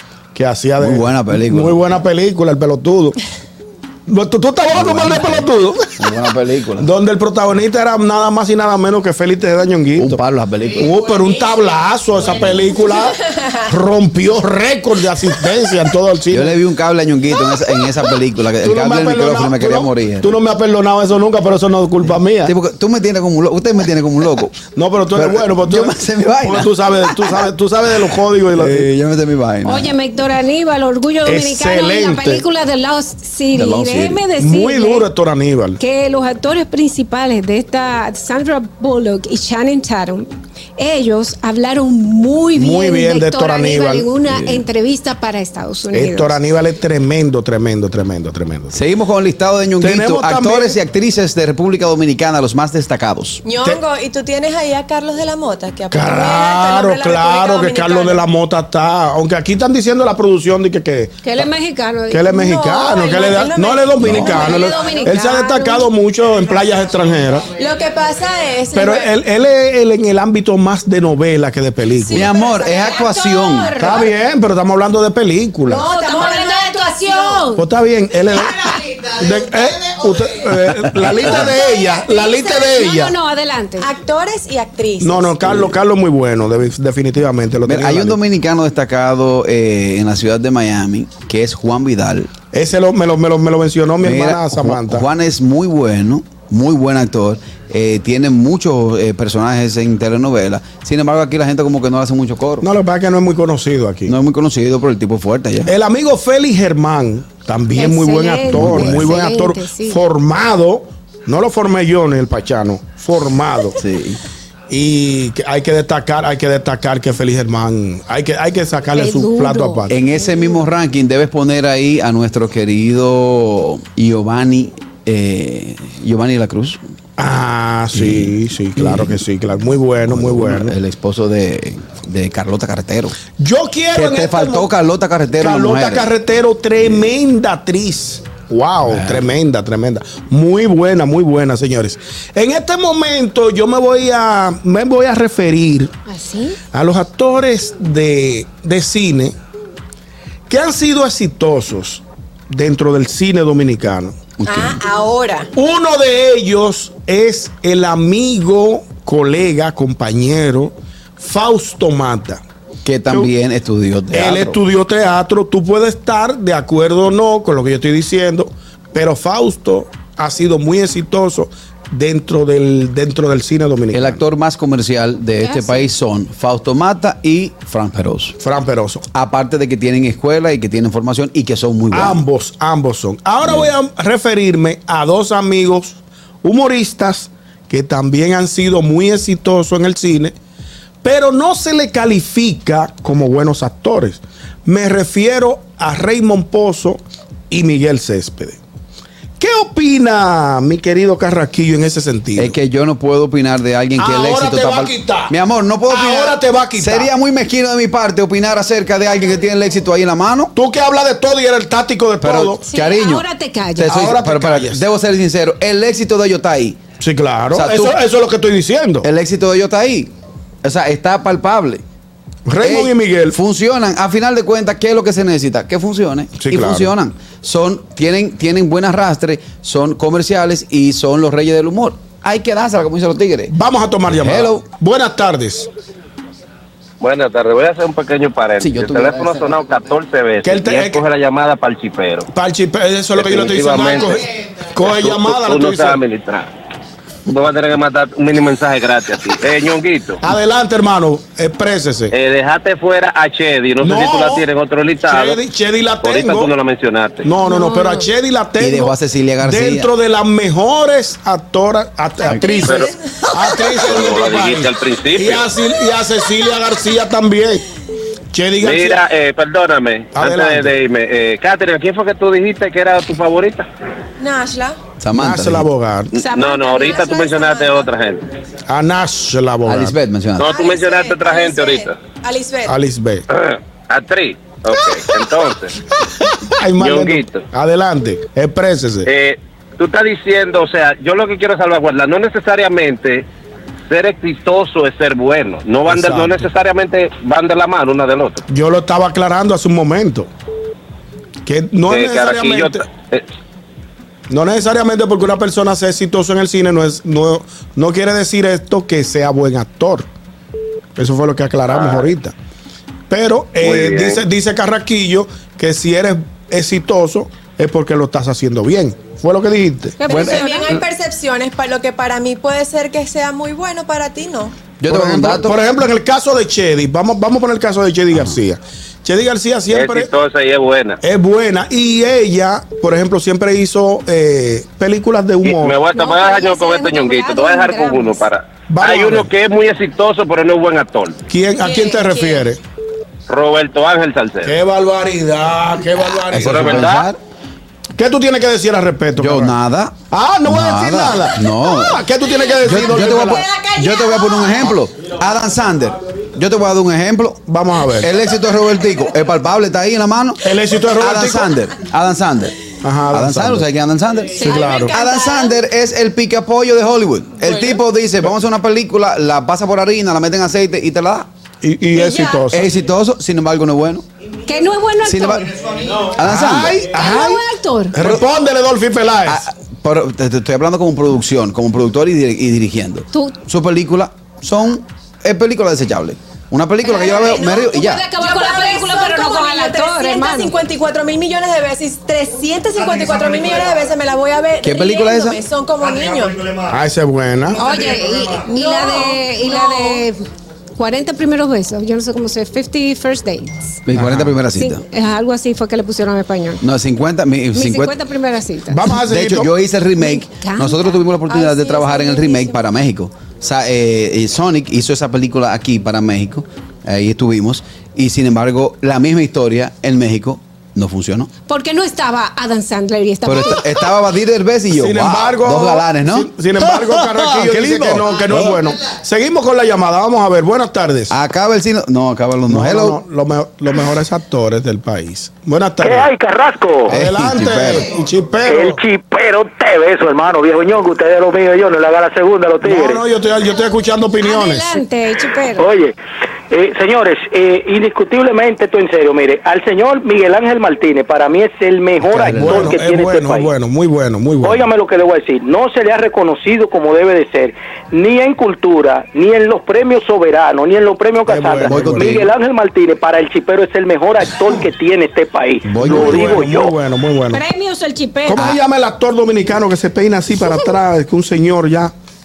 que hacía de. Muy buena película. Muy buena película, El Pelotudo. ¿Tú, tú estás hablando mal de Pelotudo? Muy buena película. Donde el protagonista era nada más y nada menos que Félix de Un Dañonguito. palo las películas. Uh, pero un tablazo, esa película rompió récord de asistencia en todo el cine. Yo le vi un cable a Ñonguito en esa, en esa película. que Tú El no me cable has del micrófono y perdonado- me tú quería no- morir. Tú no me has perdonado eso nunca, pero eso no es culpa mía. Sí, porque tú me tienes como un loco. Usted me tiene como un loco. No, pero tú eres Pero bueno, porque tú, yo eres- me sé mi vaina. porque tú sabes, tú sabes, tú sabes de los códigos y los- Eh, yo me sé mi vaina. Oye, Héctor Aníbal, Orgullo Dominicano y Excelente. la película de Lost City. The Lost City. Déjeme decirle Muy duro Héctor Aníbal. que los actores principales de esta, Sandra Bullock y Shannon Tatum, ellos hablaron muy bien, Muy bien de Héctor Aníbal. en una entrevista para Estados Unidos. Héctor Aníbal es tremendo, tremendo, tremendo, tremendo. Seguimos con el listado de ñonguito, Tenemos también- actores y actrices de República Dominicana, los más destacados. Ñongo, y tú tienes ahí a Carlos de la Mota. Que apenas Claro, me da el nombre de la claro República que Carlos de la Dominicana. Mota está, aunque aquí están diciendo la producción de que, que, Que él es mexicano. que él es No, mexicano, él que él no- es- él no es no él es mexicano. dominicano, No, él es él- él se ha dominicano. destacado mucho en playas extranjeras, Lo que pasa es. pero bueno, él, él es el- en el ámbito más de novela que de sí, película. Mi pero amor, saca es el actuación. actor. Está bien, pero estamos hablando de película. No, estamos hablando de actuación. Pues está bien, él es- de- eh, usted- eh, la lista de ella, la lista de No, ella. no, no, adelante. Actores y actrices. No, no, Carlos, Carlos muy bueno, de- definitivamente. Lo Mira, tenía en hay la un lista. dominicano destacado eh, en la ciudad de Miami, que es Juan Vidal. Ese lo- me, lo, me, lo, me lo mencionó mi Mira, hermana Ju- Samantha. Juan es muy bueno, muy buen actor. eh, tiene muchos eh, personajes en telenovelas. Sin embargo, aquí la gente como que no le hace mucho coro. No, no, lo que pasa es que no es muy conocido aquí. es muy conocido, pero el tipo es fuerte ya. El amigo Félix Germán, también muy buen Excelente, actor, muy buen excelente, actor, sí. formado. No lo formé yo en el Pachano, formado. Sí. Y que hay que destacar, hay que destacar que Félix Germán, hay que, hay que sacarle Es su duro. plato aparte. En ese mismo ranking debes poner ahí a nuestro querido Giovanni, eh, Giovanni La Cruz. Ah, sí, sí, claro que sí, claro. Muy bueno, muy bueno. El esposo de, de Carlota Carretero. Yo quiero. Que en te este faltó mo- Carlota Carretero. en las Carlota mujeres. Carretero, tremenda actriz. Wow, tremenda, tremenda. Muy buena, muy buena, señores. En este momento yo me voy a, me voy a referir ¿Así? a los actores de, de cine que han sido exitosos dentro del cine dominicano. Ah, ahora. Uno de ellos es el amigo, colega, compañero Fausto Mata. Que también estudió teatro. Él estudió teatro. Tú puedes estar de acuerdo o no con lo que yo estoy diciendo, pero Fausto ha sido muy exitoso dentro del, dentro del cine dominicano. El actor más comercial Ah, de este Gracias. país son Fausto Mata y Fran Peroso. Fran Peroso. Aparte de que tienen escuela y que tienen formación y que son muy buenos. Ambos, ambos son. Ahora voy a referirme a dos amigos humoristas que también han sido muy exitosos en el cine, pero no se le califica como buenos actores. Me refiero a Raymond Pozo y Miguel Céspedes. ¿Qué opina mi querido Carraquillo en ese sentido? Es que yo no puedo opinar de alguien que Ahora el éxito te va pal- a quitar. Mi amor, no puedo opinar. Ahora te va a quitar. Sería muy mezquino de mi parte opinar acerca de alguien que tiene el éxito ahí en la mano. Tú que hablas de todo y eres el táctico de Pero, todo. Sí, cariño. ahora te callas. te soy- Ahora te pero, pero, callas. Debo ser sincero. El éxito de ellos está ahí. Sí, claro. O sea, tú- eso, eso es lo que estoy diciendo. El éxito de ellos está ahí. O sea, está palpable. Raymond Ey, y Miguel. funcionan. A final de cuentas, ¿qué es lo que se necesita? Que funcione. Sí, y claro. funcionan. Son, tienen, tienen buen arrastre, son comerciales y son los reyes del humor. Hay que dársela, como dicen los tigres. Vamos a tomar llamada. Hello. Buenas tardes. Buenas tardes, voy a hacer un pequeño paréntesis. Sí, yo el tuviera teléfono ha ese- sonado 14 veces. Que el te- y él coge la llamada para el chipero. Parchi, eso es lo que yo le estoy diciendo. Ah, Coge, Definitivamente. coge Tú- tú- llamada, tú le no estoy sabes diciendo. administrar. Tú vas a tener que mandar un mini mensaje gratis a ti. Eh, Ah, Ñonguito, Adelante, hermano. Exprésese. eh, dejaste fuera a Chedi. No, sé si tú la tienes en otro listado. Chedi, Chedi la Ahorita tengo. tú no la mencionaste. No, no, no, pero a Chedi la tengo. dejó a Cecilia García. Dentro de las mejores actoras, act- actrices. actrices Pero de no la mi país. dijiste al principio. Y a, Cil- y a Cecilia García también. Chedi García. Mira, eh, perdóname, Adelante. antes de, de irme. Eh, Catherine, ¿quién fue que tú dijiste que era tu favorita? Nashla. Samantha. Nashla dijiste. Bogart. no, no, ahorita tú mencionaste a otra gente. A Nashla A Bogart. Lisbeth mencionaste. No, tú mencionaste a otra gente ahorita. Alisbeth. A Lisbeth. Actriz. Ok, entonces, Ay, Marlene, Ñonguito. Adelante, exprésese. eh, tú estás diciendo, o sea, yo lo que quiero es salvaguardar, no necesariamente ser exitoso es ser bueno. No, van de- no Exacto. necesariamente van de la mano una del otro. Yo lo estaba aclarando hace un momento. Que no Eh, es Caraquillo, necesariamente, eh, no necesariamente porque una persona sea exitosa en el cine no es no, no quiere decir esto que sea buen actor. Eso fue lo que aclaramos Ah. ahorita. Pero eh, bien. dice, dice Carraquillo que si eres exitoso es porque lo estás haciendo bien. Fue lo que dijiste. Pero eh, eh, también hay percepciones para lo que para mí puede ser que sea muy bueno, para ti no. Yo te por, voy a dar un ejemplo, dato. por ejemplo, en el caso de Chedi, vamos, vamos por el caso de Chedi García. Chedi García siempre... exitosa y es buena. Es buena. Y ella, por ejemplo, siempre hizo eh, películas de Y Me humor. voy a, te No, voy a dejar pero yo con ese este es un ñonguito. Te voy a dejar con drama. uno para. Vamos Hay a uno ver. que es muy exitoso, pero no es buen actor. ¿Quién, ¿A quién te ¿Quién? refieres? Roberto Ángel Salcedo. ¡Qué barbaridad! ¡Qué Eso Pero es es barbaridad! verdad. ¿Qué tú tienes que decir al respecto? Yo Ferran? nada. Ah, no voy a decir nada. No. Ah, ¿Qué tú tienes que Yo, decir? yo te voy a, Ferran? pon- yo te voy a poner un ejemplo. Adam Sander. Yo te voy a dar un ejemplo. Vamos a ver. El éxito de Robertico. El palpable está ahí en la mano. El éxito de Robertico. Adam Sander. Adam Sander. Ajá, Adam Adam, Sander. Sandler. ¿Sabes quién es Adam Sander? Sí, claro. Adam Sander es el picapollo de Hollywood. El tipo dice, vamos a hacer una película, la pasa por harina, la mete en aceite y te la da. Y, y ya. exitoso. Es exitoso, sin embargo no es bueno. Que no es bueno Sin actor. embargo, Adam Sander. Ay, Que no es buen actor. Respóndele, Dolphy Peláez. Ah, pero te, te estoy hablando como producción, como productor y, dir- y dirigiendo. Tú- Sus películas son es película desechable. Una película que yo la veo, me río y Tú puedes ya. acabar con la película, pero no con el actor, hermano. 354 mil millones de veces, 354 mil millones de veces me la voy a ver. ¿Qué película es esa? riéndome, Son como niños. Ah, esa es buena. Oye, y, y la de, y la de 40 primeros besos, yo no sé cómo se, 50 first dates. Mi 40 primera Sí, cita. es algo así fue que le pusieron en español. No, 50, mi- Mis 50 50. primeras citas. Vamos a De hacer hecho, esto. yo hice el remake. Me encanta. Nosotros tuvimos la oportunidad Ay, de sí, trabajar sí, en el buenísimo. remake para México. O sea, eh, eh, Sonic hizo esa película aquí para México. Ahí estuvimos. Y sin embargo, la misma historia en México no funcionó. Porque no estaba Adam Sandler y estaba. ¡Oh! Pero este, est- estaba Badir Derbez y yo. sin wow, embargo, dos galanes, ¿no? Sin, sin embargo, Carraquillo Qué dice que lindo. no, que no es bueno. Seguimos con la llamada. Vamos a ver. Buenas tardes. Acaba el cine. No, acaba los no. No, Hello. no, no, los, me- los mejores actores del país. Buenas ¿Qué hay, tardes. Carrasco? Eh, Adelante, Chipero. chipero. El chipero te beso, hermano, viejo ñongo. Usted es lo mío, yo no le haga la segunda a los No, tigres. no, yo estoy, yo estoy escuchando opiniones. Oh. Adelante, chupero. Oye, eh, señores, eh, indiscutiblemente esto en serio. Mire, al señor Miguel Ángel Martínez, para mí es el mejor actor Bueno, que es tiene este bueno, es país. bueno, muy bueno, muy bueno. Óigame lo que le voy a decir, no se le ha reconocido como debe de ser, ni en cultura, ni en los premios soberanos, ni en los premios Es bueno, Casandra. voy contigo. Miguel Ángel Martínez para el chipero es el mejor actor que tiene este país. Voy lo muy digo bueno, yo. muy bueno, muy bueno. Premios el chipero. Ah. ¿Cómo se llama el actor dominicano que se peina así para atrás, que un señor ya? Uh.